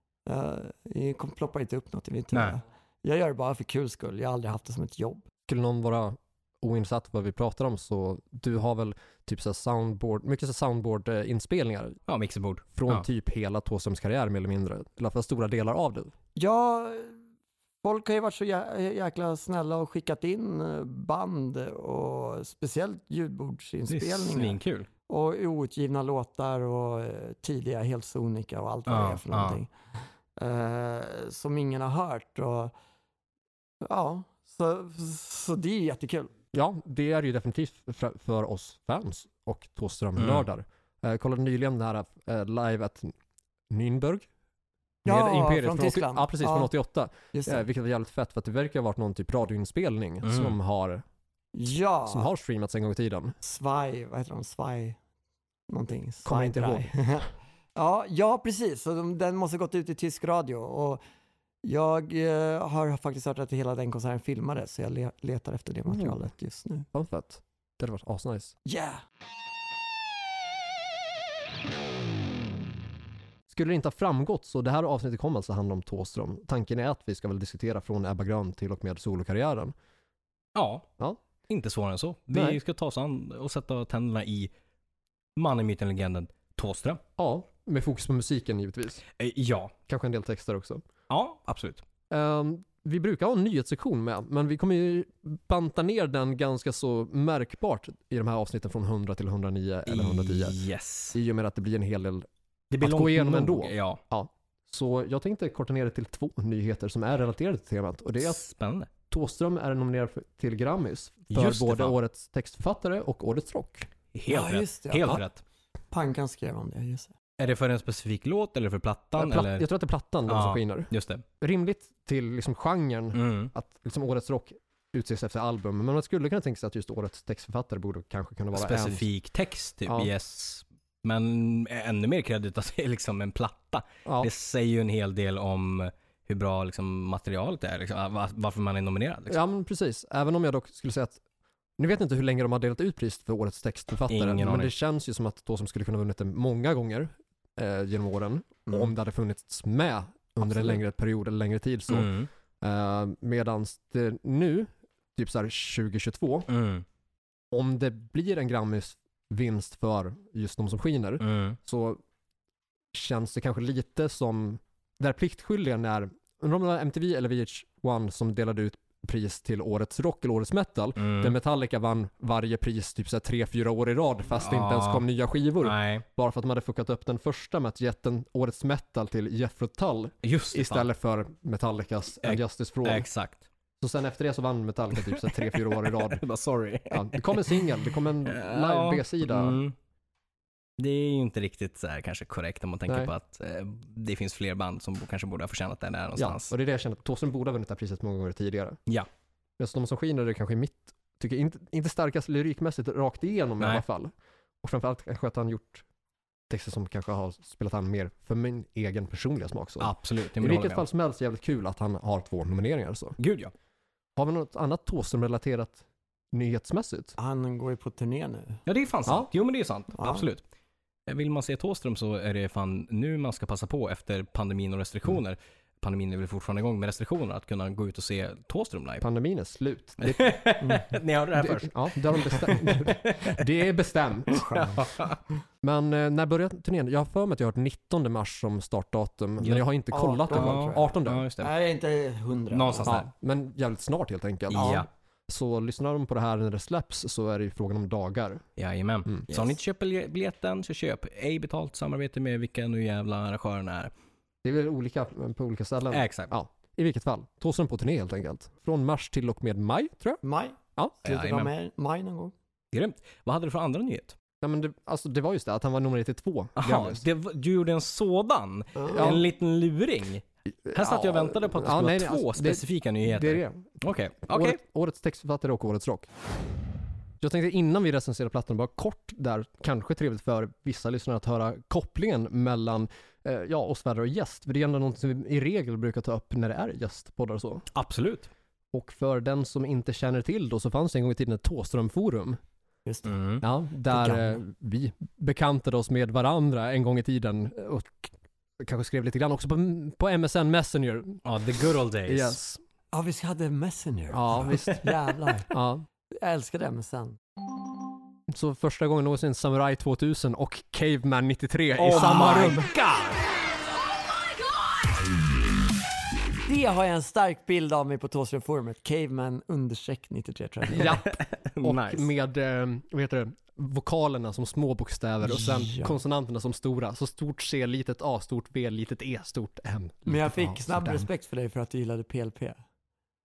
Eh, Jag kom- ploppar inte upp något i mitt Nej. huvud. Jag gör det bara för kul skull. Jag har aldrig haft det som ett jobb. Skulle någon vara oinsatt vad vi pratar om så du har väl typ så här soundboard, mycket så här soundboard-inspelningar Ja, mixerbord. från Ja. typ hela Thåströms karriär mer eller mindre. I alla fall stora delar av det. Ja, folk har ju varit så jä- jäkla snälla och skickat in eh, band och speciellt Det är ljudbordsinspelningar. svinkul. Och outgivna låtar och eh, tidiga helsonika och allt vad Ja, det är för ja. någonting. Eh, som ingen har hört. Och, ja, så, så det är jättekul. Ja, det är det ju definitivt för, för oss fans och Thåström-nördar. Mm. Jag kollade nyligen det här eh, live at Nürnberg. Med Ja, Imperiet från från åt- Tyskland. Ja, precis. Ja. Från 88. Just Eh, det. vilket var jävligt fett för att det verkar ha varit någon typ radioinspelning Mm. som, har, Ja. som har streamats en gång i tiden. Svaj, vad heter de? Svaj någonting. Kommer inte Svajdraj. ja, ja, precis. Så de, den måste gått ut i tysk radio. Och jag eh, har faktiskt hört att hela den konserten filmades så jag le- letar efter det Mm. materialet just nu. Fan fett. Det hade varit asnice. Yeah! Skulle det inte ha framgått så det här avsnittet kommer alltså handla om Thåström. Tanken är att vi ska väl diskutera från Ebba Grön till och med solokarriären. Ja. Ja. Inte svårare än så. Vi Nej. ska ta oss an och sätta tänderna i mannen, myten, legenden Thåström. Ja, med fokus på musiken givetvis. Eh, Ja. Kanske en del texter också. Ja, absolut. Ehm, vi brukar ha en nyhetssektion med, men vi kommer ju banta ner den ganska så märkbart i de här avsnitten från 100 till 109 eller 110. Yes. I och med att det blir en hel del. Det blir Att gå långt igenom nog. ändå. Ja. Så jag tänkte korta ner det till två nyheter som är relaterade till temat. Och det är att Spännande. Thåström är nominerad för- till Grammis för Just det, både fan. årets textförfattare och årets rock. Helt ja, rätt. just det. Helt ja. rätt. Pankan skrev om det, just det. Är det för en specifik låt eller för plattan? Platt- eller? Jag tror att det är plattan de Ja. som skiner. Just det. Rimligt till liksom genren Mm. att liksom årets rock utses efter album, men man skulle kunna tänka sig att just årets textförfattare borde kanske kunna vara en Specifik text typ. Ja. Yes. Men ännu mer kredit att det är liksom en platta. Ja, Det säger ju en hel del om hur bra liksom, materialet är. Liksom, va- varför man är nominerad. Liksom. ja men precis. Även om jag dock skulle säga att nu vet jag inte hur länge de har delat ut priset för årets textförfattare, Ingen men aning. det känns ju som att då som skulle kunna ha vunnit det många gånger eh, genom åren. Mm. Om det hade funnits med under en Absolut. längre period eller längre tid så. Mm. Eh, Medan det nu, typ så här 2022, Mm. om det blir en Grammis-vinst för just de som skiner Mm. så känns det kanske lite som, där pliktskyldiga när, undrar om det var MTV eller VH1 som delade ut pris till årets rock eller årets metal. Där Mm. Metallica vann varje pris typ 3-4 år i rad fast det inte Ja. ens kom nya skivor. Nej, Bara för att man hade fuckat upp den första med att gett den årets metal till Jethro Tull just det. istället för Metallicas Ex- And Justice for fan. All. Exakt. Så sen efter det så vann Metallica typ 3-4 år i rad. Bara sorry. Ja, det kom en singel, det kom en live Ja, B-sida. mm. Det är ju inte riktigt så här kanske korrekt om man tänker Nej. på att eh, det finns fler band som kanske borde ha förtjänat det där Ja, någonstans. och det är det jag känner. Thåström borde ha vunnit det här priset många gånger tidigare. Ja. Just de som skiner är kanske mitt, tycker jag, inte, inte starkast lyrikmässigt rakt igenom i Nej. alla fall. Och framförallt kanske att han gjort texter som kanske har spelat han mer för min egen personliga smak. Så. Absolut, I det håller jag vilket med fall om. som helst jävligt kul att han har två nomineringar. Så. Gud ja. Har vi något annat Thåström-relaterat nyhetsmässigt? Han går ju på turné nu. Ja, det är fan sant. Jo, men det är sant. Ja. Absolut. Eh, Vill man se Thåström så är det fan nu man ska passa på efter pandemin och restriktioner. Mm. Pandemin är väl fortfarande igång med restriktioner, att kunna gå ut och se Thåström live. Pandemin är slut. Det, mm. Ni hörde det här först. det, ja, det, har de bestämt. det är bestämt. Men eh, när började turnén? Jag har för mig att jag har hört 19 mars som startdatum, Ja. men jag har inte kollat det. 18, tror Ja, jag. 18 ja, just det. Nej, inte hundra. Någonstans där. Ja, men jävligt snart helt enkelt. Ja. Så lyssnar de på det här när det släpps så är det ju frågan om dagar. Jajamän. Mm. Så om ni inte köper bilje- biljetten så köp. Ej betalt samarbete med vilka nu jävla arrangörerna är. Det är väl olika mm, på olika ställen. Exakt. Ja, i vilket fall. Thåström på turné helt enkelt. Från mars till och med maj tror jag. Maj. Ja. Slutet Jajamän. av maj, maj någon gång. Grymt. Vad hade du för andra nyhet? Ja, men det, alltså, det var just det, att han var nominerad till två Jaha, Grammys. det var- du gjorde en sådan? Ja. En liten luring? Här satt jag och väntade på att det Ja, skulle nej, vara nej, två alltså, det- specifika Det är nyheter. det. Okej, okej. Året, årets textförfattare och årets rock. Jag tänkte innan vi recenserar plattan, bara kort där, kanske trevligt för vissa lyssnare att höra kopplingen mellan eh, ja, oss värdar och gäst. För det är ändå något som vi i regel brukar ta upp när det är gästpoddar och så. Absolut. Och för den som inte känner till då så fanns det en gång i tiden ett Thåströmforum. Just det. Mm. Ja, där eh, gamla. vi bekantade oss med varandra en gång i tiden och kanske skrev lite grann också på, på MSN Messenger. Ja, the good old days. Yes. Ja, vi hade Messenger. Ja, visst. Jävlar. Ja. Jag älskar det, men sen. Så första gången någonsin Samurai 2000 och Caveman 93 i Oh samma my rum. Oh God. Det har jag en stark bild av mig på Thåströmforumet. Caveman understreck 93 tror jag. Ja, och nice. med eh, vad heter det, vokalerna som små bokstäver och sen Ja. konsonanterna som stora. Så stort C, litet A, stort B, litet E, stort M. Men jag litet A, fick snabb stort M. respekt för dig för att du gillade PLP.